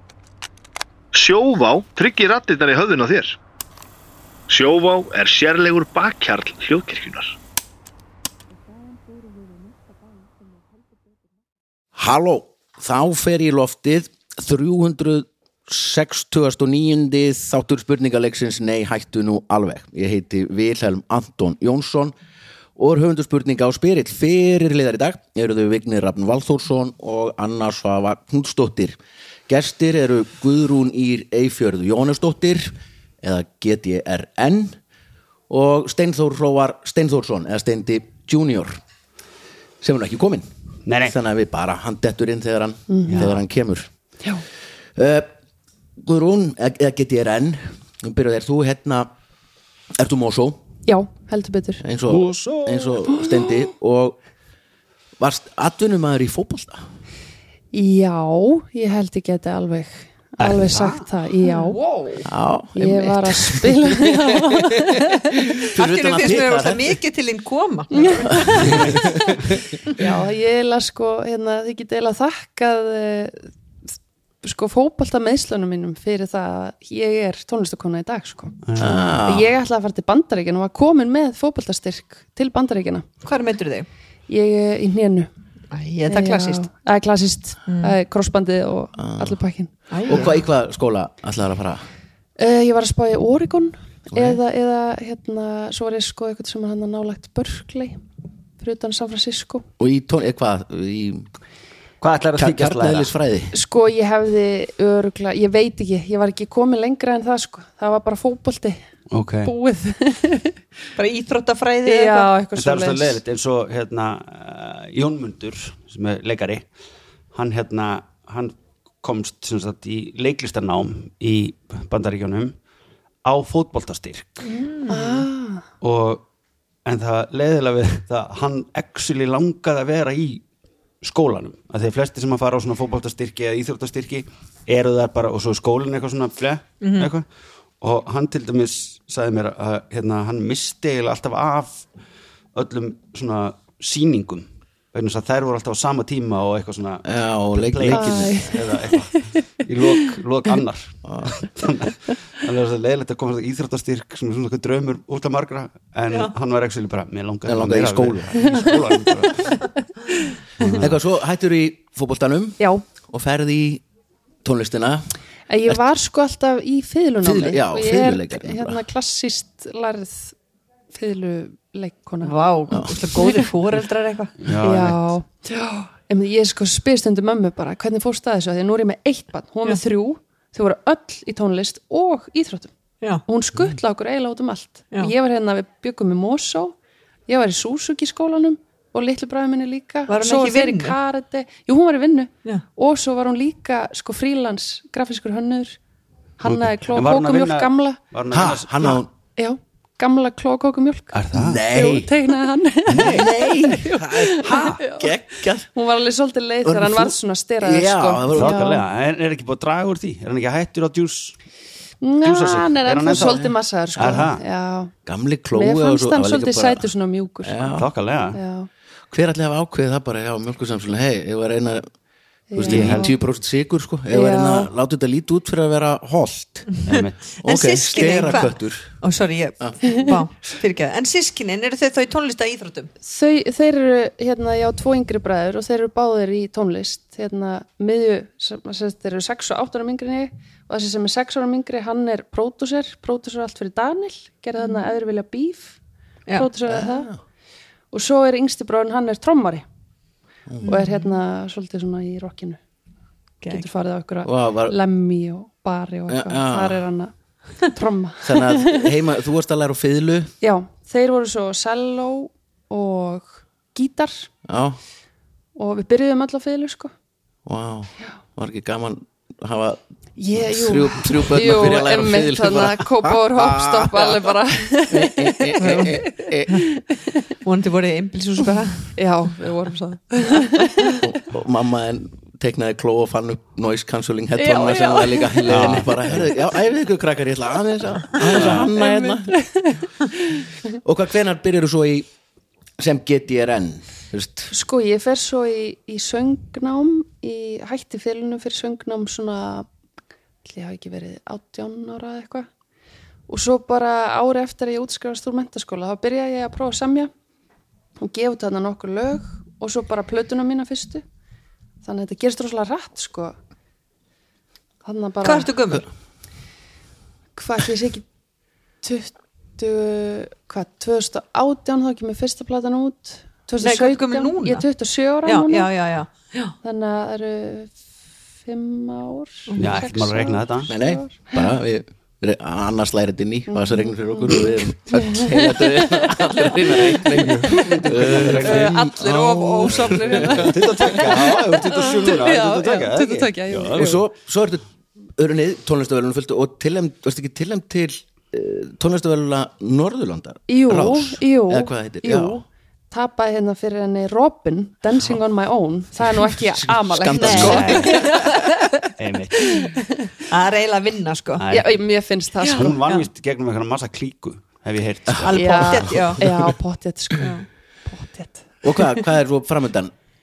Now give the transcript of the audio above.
Sjóvá tryggir rattirnar í höfðun á þér. Sjóvá er sérlegur bakkjarl hljóðkirkjunar. Halló, þá fer ég í loftið 369. þáttur spurningaleiksins Nei, hættu nú alveg. Ég heiti Vilhelm Anton Jónsson og er höfundur spurninga á spyrill fyrir liðar í dag. Eru þau Vignir Rafn Valþórsson og Anna Svafa Knútsdóttir. Gestir eru Guðrún Ír Eifjörð Jónesdóttir eða GTRN og Steinþór Hróvar Steinþórsson eða Steindi Junior sem er nú ekki kominn Nei, nei. þannig að við bara hann dettur inn þegar hann, þegar hann kemur Mhm. Já. uh, Guðrún, eða eða get ég er enn byrjuð er þú hérna ert þú Mosó Já, heldur betur. eins og, eins og stendi og varst atvinnumæður í fótbolta Já, ég held ég geti alveg, alveg sagt það, já. Já, Ég var að spila, fyrir Allt í utan einu að finnst pika mér óslega þetta mikið til þín koma já, ég er sko, hérna, þið geti eiginlega þakkað eh, sko fótbalta meðslunum mínum fyrir það að ég er tónlistakona í dag sko. Ah. Ég ætlaði að fara til bandaríkina og var komin með fótbaltastyrk til bandaríkina. Hvað meitur þig? Ég er í nénu. Æ, þetta er klassist Það er klassist, mm. Ah. krossbandið og allur pakkin. og hvað, í hvað skóla ætlaður að fara Uh, ég var að spá í Oregon eða, eða hérna, svo var ég sko eitthvað sem er hann að nálægt Berkeley fyrir utan San Francisco og í tón, eða hvað í Hvað ætlar að þykja slæða? kjarnæðlisfræði sko ég hefði örugla, ég veit ekki ég var ekki komin lengra en það sko það var bara fótbolti Ok. búið Bara íþróttafræði eða eitthvað? já, Þetta eitthvað er svo alltaf leðilegt eins og hérna, uh, Jónmundur sem er leikari hann, hérna, hann komst sem sagt, í leiklistanám í bandaríkjónum á fótboltastyrk og en það leiðilega við það hann actually langaði að vera í skólanum, að þeir flesti sem að fara á svona fótboltastyrki eða íþjóttastyrki eru þar bara, og svo er skólinn eitthvað svona fle, eitthvað, og hann til dæmis sagði mér að hérna, hann misti eiginlega alltaf af öllum svona sýningum vegna þess að þær voru alltaf á sama tíma og eitthvað svona Já, og leik- play leikirnir. eða eitthvað í lok, lok annar þannig þannig að það er leiðilegt að koma í íþjóttastyrk svona, svona, svona draumur út af margra en hann var ekki bara, mér langaði Mér bara langaði í meira að vera- í skólanum bara. eitthvað svo hættur í fótboltanum já, og ferði í tónlistina en ég var sko alltaf í fiðlunámi Fiðlu- já, og ég er fiðluleikari. hérna klassist lærð fiðluleikona Vá, óslega góðir fóreldrar eitthvað Já, já. Em, ég sko spyrst undir mömmu bara hvernig fórst það þessu, Af því að nú er ég með eitt barn hún var með þrjú, þau voru öll í tónlist og íþróttum, Já. hún skuttla okkur eiginlega út um allt, Mm. Já. ég var hérna við byggum í Mosó, ég var í Suzuki skólanum og litlu bræði minni líka Var hún svo ekki í þeir vinnu? karate, jú hún var í vinnu Já. og svo var hún líka sko frílans grafiskur hönnur hannaði En var hún að klókókumjólk vinna- gamla var hún að ha, vinna- hann á já, gamla klókókumjólk Er það? nei, tegnaði hann nei, ha, geggjað Hún var alveg svolítið leið Var þegar hún hann fú- varð svona styrraður Já, sko. það var- Þakkarlega, en er ekki búið að draga úr því? Er hann ekki hættur á djús? Njá, djúsa sig. hann Er er hann ennþá ennþá- svolítið massaður sko. Er það? Já. gamli klói Mér og fannst svo- hann það var líka svolítið bara- sætur svona mjúkur sko. Þakkarlega Já. hver allir hafa ákveðið það bara hjá mjölkursamsvöldin hei, ég var eina þú veist, Já. ég er 10% sigur sko ég var Já. eina, láta þetta lítið út fyrir að vera holt Einmitt. En ok, systkinin, hvað? steraköttur Ó, sorry, ég, vá, fyrirgeðu En sískinin, eru þau þá í tónlista íþróttum? Þau, þeir eru, hérna, ég á tvo yngri bræður og þeir eru báðir í tónlist hérna, miðju, sem, sem, þeir eru 6 og 8 ára yngri en ég og þessi sem er 6 ára yngri, hann er pródúser pródúser allt fyrir Daniel, gerði þarna mm. eður vilja bíf, Já. pródúser er það og svo er yngsti bráðin, hann er trommari Mm. og er hérna svolítið svona í rockinu getur farið á ykkur Vá, var- að lemmi og bari og eitthvað, Já, já. þar er hann að tromma þannig að heima, þú varst að læra á fiðlu já, þeir voru svo selló og gítar já, og við byrjuðum öll á fiðlu sko wow var ekki gaman að hafa yeah, Þrjú- þrjú börn að jú, byrja að læra á einmitt, fiðlu þarna, bara. kópáður hoppstopp alveg bara, Eh, Vonandi voru þið einbilsús bara já, við vorum svo og, og mamma en teknaði kló og fann upp noise cancelling Já, headphone sem já. var líka í leðinni bara, heyrðu, já, æfið ykkur krakkar, ég ætla aðeins að aðeins að hanna hérna og hvað hvenar byrjur svo í sem GTRN þú veist sko, ég fer svo í, í söngnám í hætti fiðlunum fyrir söngnám svona ætli ætli ég hafi ekki verið 18 ára eða eitthvað og svo bara ári eftir að ég útskrifast úr mentaskóla þá byrjaði ég að prófa að semja og gefa út þarna nokkur lög og svo bara plötuna mína fyrstu þannig að þetta gerist rosalega rætt sko þannig að bara Hvað ertu gömur? hvað ætli ég sé ekki 20 hvað, 2018 þá kemur fyrsta platan út Nei, hvað ertu 2017, gömul núna? ég er 27 ára Já, núna já, já, já. já. þannig að það eru 5 ár Já, sex ekki maður að regna ár. þetta Nei, nei, bara við re- annars læri þetta inn í og þessu regnum fyrir okkur og við erum öll heilandi allir reyna regnum Uh, allir of ósofnir hérna. Þetta taka, já, þetta sjúl núna Þetta Já, já, taka, 22, já, jú. og svo, svo ertu örunnið tónlistavelunum fylgdu og tilhemd, varstu ekki tilhemd til uh, tónlistaveluna Norðurlandar Jú, Rás, jú, eða hvað það heitir, jú tapaði hérna fyrir henni Robin Dancing on my own, það er nú ekki amalegt Skandal, Nei. sko. Einmitt. Það er eiginlega að vinna sko Æ, Já, ég- mér finnst það sko Hún var vist gegnum eitthvað massa klíku hef ég heyrt sko. Alveg pottþétt, já. Já, pottjett sko Pottjett já og hvað, hvað er svo framöndan?